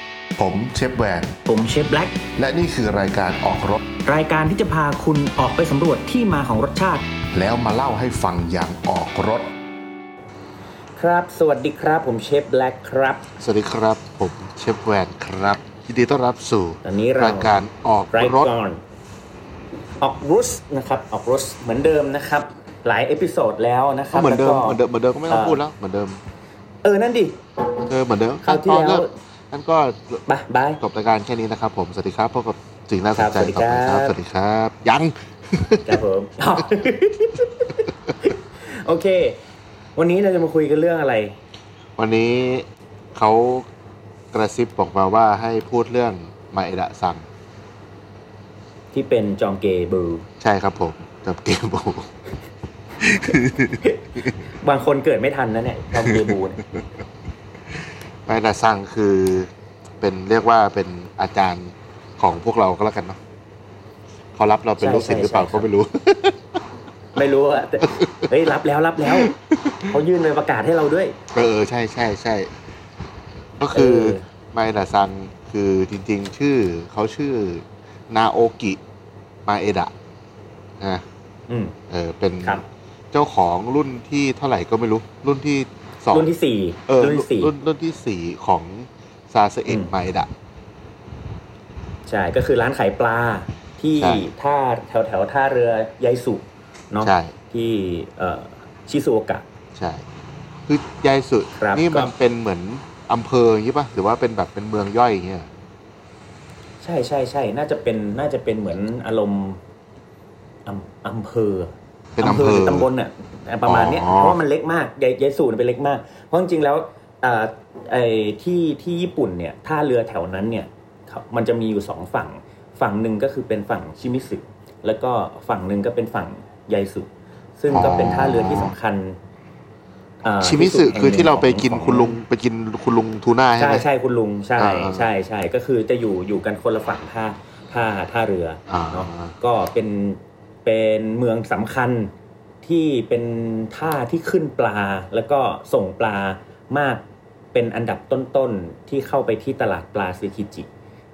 ผมเชฟแวน ผมเชฟแบล็ก และนี่คือรายการออกรถ รายการที่จะพาคุณออกไปสำรวจที่มาของรสชาติ แล้วมาเล่าให้ฟังอย่างออกรถ ครับ สวัสดีครับ ผมเชฟแบล็กครับ สวัสดีครับ ผมเชฟแวนครับ ยินดีต้อนรับสู่ ตอนนี้เรา รายการออก ราย รถ การออกรุสนะครับ ออกรุสเหมือนเดิมนะครับ หลายเอพิโซดแล้วนะครับ เหมือนเดิม แล้วก็ เหมือนเดิมเหมือนเดิมก็ไม่ต้องพูดแล้วเหมือนเดิม เออ นั่นดิ เหมือนเดิมเหคมือนเดิมราวที่แล้ว งั้นก็ บายบาย จบรายการแค่นี้นะครับ ผมสวัสดีครับพบกับสิ่งน่าสนใจ ครับสวัสดีครับ ต่อไปสวัสดีครับ ยัง ครับผม โอเค วันนี้เราจะมาคุยกันเรื่องอะไร วันนี้เขากระซิบบอกมาว่าให้พูดเรื่องมาเอดะซัง ที่เป็นจองเกบลู ใช่ครับผมกับเก มโบบ างคนเกิดไม่ทันนะเนี่ยจองเกบลูเนี่ย มาเอดะซังคือเป็นเรียกว่าเป็นอาจารย์ของพวกเราก็แล้วกันเนาะเขารับเราเป็นลูกศิษย์หรือเปล่าก็ไม่รู้ ไม่รู้อะแต่เฮ้ยรับแล้วรับแล้วเขายื่นใบประกาศให้เราด้วย เออใช่ใช่ใช่ ก็คือ เออ ไมเอดะซังคือจริง ๆ ชื่อเขาชื่อนาโอกิมาเอดะนะ อืม เออเป็น ครับ เจ้าของรุ่นที่เท่าไหร่ก็ไม่รู้ รุ่นที่สอง รุ่นที่สี่ เออ รุ่นที่สี่ รุ่นรุ่นที่สี่ของซาเซ อื เอ็ ม มาเอดะ ใช่ ก็คือร้านขายปลาที่ ใช่ ท่าแถวแถวท่าเรือยายสุเนาะ ใช่ ที่เอ่อชิซูโอกะ ใช่ คือยายสุ ครับ นี่มัน ก็ เป็นเหมือนอำเภออย่างนี้ป่ะหรือว่าเป็นแบบเป็นเมืองย่อยอย่างเงี้ย ใช่ใช่ใช่น่าจะเป็นน่าจะเป็นเหมือนอารมณ์อำอำเภอ เป็นอำเภอ หรืตำบลน่ะอ่ะประมาณเนี้ย อ๋อ เพราะว่ามันเล็กมากยายยายสูเนี่ยเป็นเล็กมาก เพราะจริงๆแล้วอ่าไอ้ที่ที่ญี่ปุ่นเนี่ยท่าเรือแถวนั้นเนี่ยเขามันจะมีอยู่สองฝั่ง ฝั่งหนึ่งก็คือเป็นฝั่งชิมิสึแล้วก็ฝั่งหนึ่งก็เป็นฝั่งยายสุซึ่งก็เป็นท่าเรือที่สำคัญอ่า ชิมิสึ ที่ดแห่ง คือที่เราไปกิน ของ คุณลุงไปกินคุณลุงทูน่าใช่ ใช่ ไหม ใช่คุณลุงใช่ อ่าอ่า ใช่ใช่ก็คือจะอยู่อยู่กันคนละฝั่งท่าท่าท่าเรืออา เนาะก็เป็นเป็นเมืองสำคัญที่เป็นท่าที่ขึ้นปลา แล้วก็ส่งปลามากเป็นอันดับต้นๆ ที่เข้าไปที่ตลาดปลาซูคิจิ